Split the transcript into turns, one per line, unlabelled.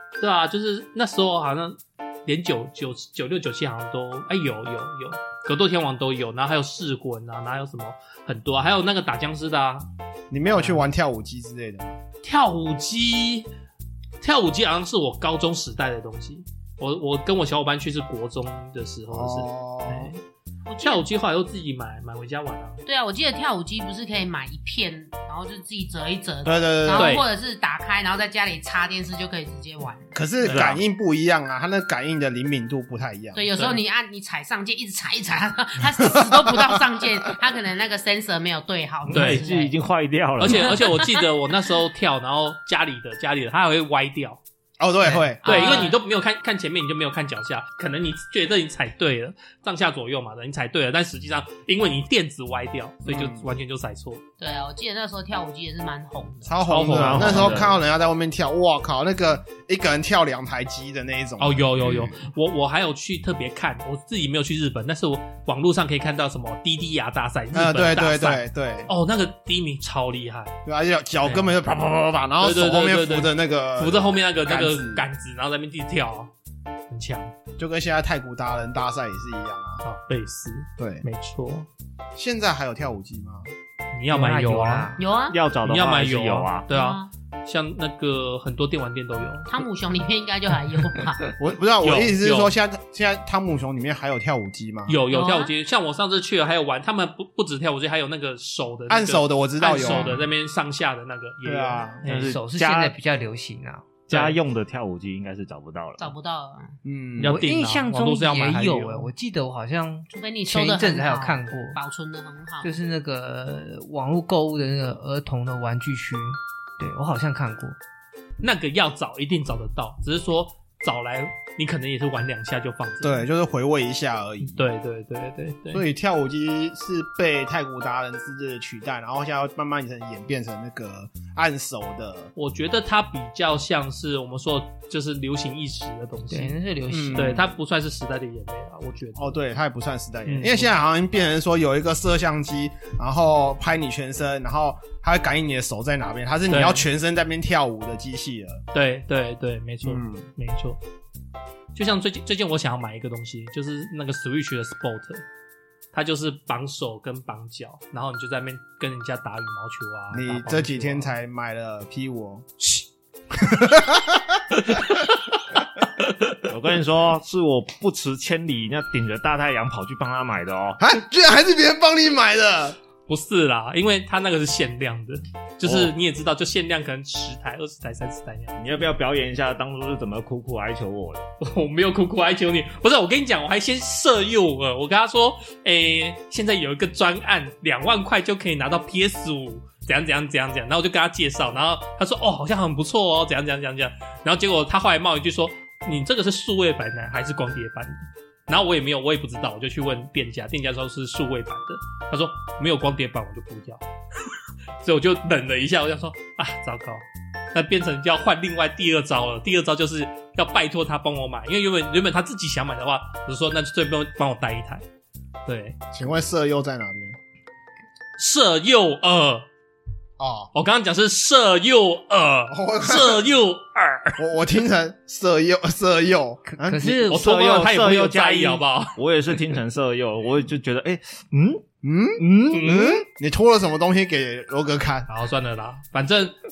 对啊，就是那时候好像连九九九六九七好像都哎有有有格斗天王都有，然后还有噬魂啊，然后还有什么很多、啊，还有那个打僵尸的啊，
你没有去玩跳舞机之类的吗？
跳舞机，跳舞机好像是我高中时代的东西。我我跟我小伙伴去是国中的时候的事。
哦
哎，
我记得
跳舞机后来又自己买买回家 玩啊。
对啊，我记得跳舞机不是可以买一片，然后就自己折一折，
对对对
然
对
后
对
或者是打开，然后在家里插电视就可以直接玩。
可是
对啊
感应不一样啊，它那感应的灵敏度不太一样。
对，有时候你按你踩上键，一直踩一直踩，它它死都不到上键，它可能那个 sensor 没有对好。
对
之
机
类
已经坏掉了，
而且而且我记得我那时候跳，然后家里的家里的它还会歪掉，
哦，对，会，
对，
啊
因为你都没有看看前面，你就没有看脚下，可能你觉得你踩对了，上下左右嘛的，你踩对了，但实际上因为你垫子歪掉，所以就
嗯
完全就踩错。
对啊，我记得那时候跳舞机也是蛮红的。
超红
超红
的
啊。
那时候
红的
看到人家在外面跳，哇靠，那个一个人跳两台机的那一种。
哦，有有有
嗯，
我我还有去特别看，我自己没有去日本，但是我网络上可以看到什么滴滴牙大赛、日
呃，
本
对
大
对
赛，
对对，
哦，那个第一名超厉害，
对，而且脚根本就啪啪啪啪啪，然后
对
手
对对
后面
对对
扶着那个，
扶着后面那个
呃
那
杆
个
子
杆子，然后在那边地跳啊，很强，
就跟现在太古达人大赛也是一样啊。
好贝斯，
对，
没错，
现在还有跳舞机吗？
你要买有啊，，
有啊，
要找的
你要
话
买
还是有
有
啊，，
对啊，，像那个很多电玩店都有，
汤姆熊里面应该就还有吧？
我不知道，我
有
的意思是说，
有
现在现在汤姆熊里面还有跳舞机吗？
有有
有啊
跳舞机，像我上次去了还有玩，他们不不止跳舞机，还有那个手的那个
按手的我知道
按
有
手
啊，
的那边上下的那个也
对
有
啊
哎
但是
嗯手是现
家
在比较流行啊。
家用的跳舞机应该是找不到了，
找不到了，
嗯，
要
我
订啊
印象
网
中
络是要买还
也
有啊
有哎，我记得我好像
除非你收
前
的
一阵子还有看过，
保存的很好
就。是那个网络购物的那个儿童的玩具区，对我好像看过。
那个要找一定找得到，只是说找来你可能也是玩两下就放着。
对，就是回味一下而已。
对对对对对，
所以跳舞机是被太古达人之类的取代，然后现在慢慢演演变成那个按手的。
我觉得它比较像是我们说就是流行一时的东西，
对，那是流行。
嗯
对，它不算是时代的眼泪啊，我觉得。
哦，对，它也不算时代眼
嗯
因为现在好像变成说有一个摄像机，然后拍你全身，然后它会感应你的手在哪边，它是你
对
要全身在那边跳舞的机器了。
对对对，没错、
嗯
没错。就像最近最近我想要买一个东西，就是那个 Switch 的 Sport，它就是绑手跟绑脚，然后你就在那边跟人家打羽毛球啊。打
你
棒球啊
这几天才买了 P 五，
我跟你说，是我不辞千里，那顶着大太阳跑去帮他买的哦。
啊，居然还是别人帮你买的，
不是啦，因为它那个是限量的，就是你也知道，就限量可能十台、二十台、三十台那样。
你要不要表演一下当初是怎么苦苦哀求我的？
我没有苦苦哀求你，不是我跟你讲，我还先色诱我，我跟他说，诶、现在有一个专案，两万块就可以拿到 PS 五，怎样怎样怎样怎样，然后我就跟他介绍，然后他说，哦，好像很不错哦，怎样怎样怎样怎样，然后结果他后来冒一句说，你这个是数位版的还是光碟版的？然后我也没有，我也不知道，我就去问店家，店家说是数位版的，他说没有光碟版我就不要， 所以我就冷了一下，我想说啊，糟糕，那变成要换另外第二招了。第二招就是要拜托他帮我买，因为原本原本他自己想买的话，我就说那就最便帮我带一台。对，
请问色诱在哪边？
色诱饵，
哦，
我刚刚讲是色诱
哦
饵，色诱饵，
我我听成色诱色诱，
可
啊
可是
我说
色
了
诱
他也没
色
有
诱加
在意
一
好不好？
我也是听成色诱，我也就觉得，哎、嗯
嗯
嗯，
嗯，你拖了什么东西给罗哥看？
好，算了啦，反正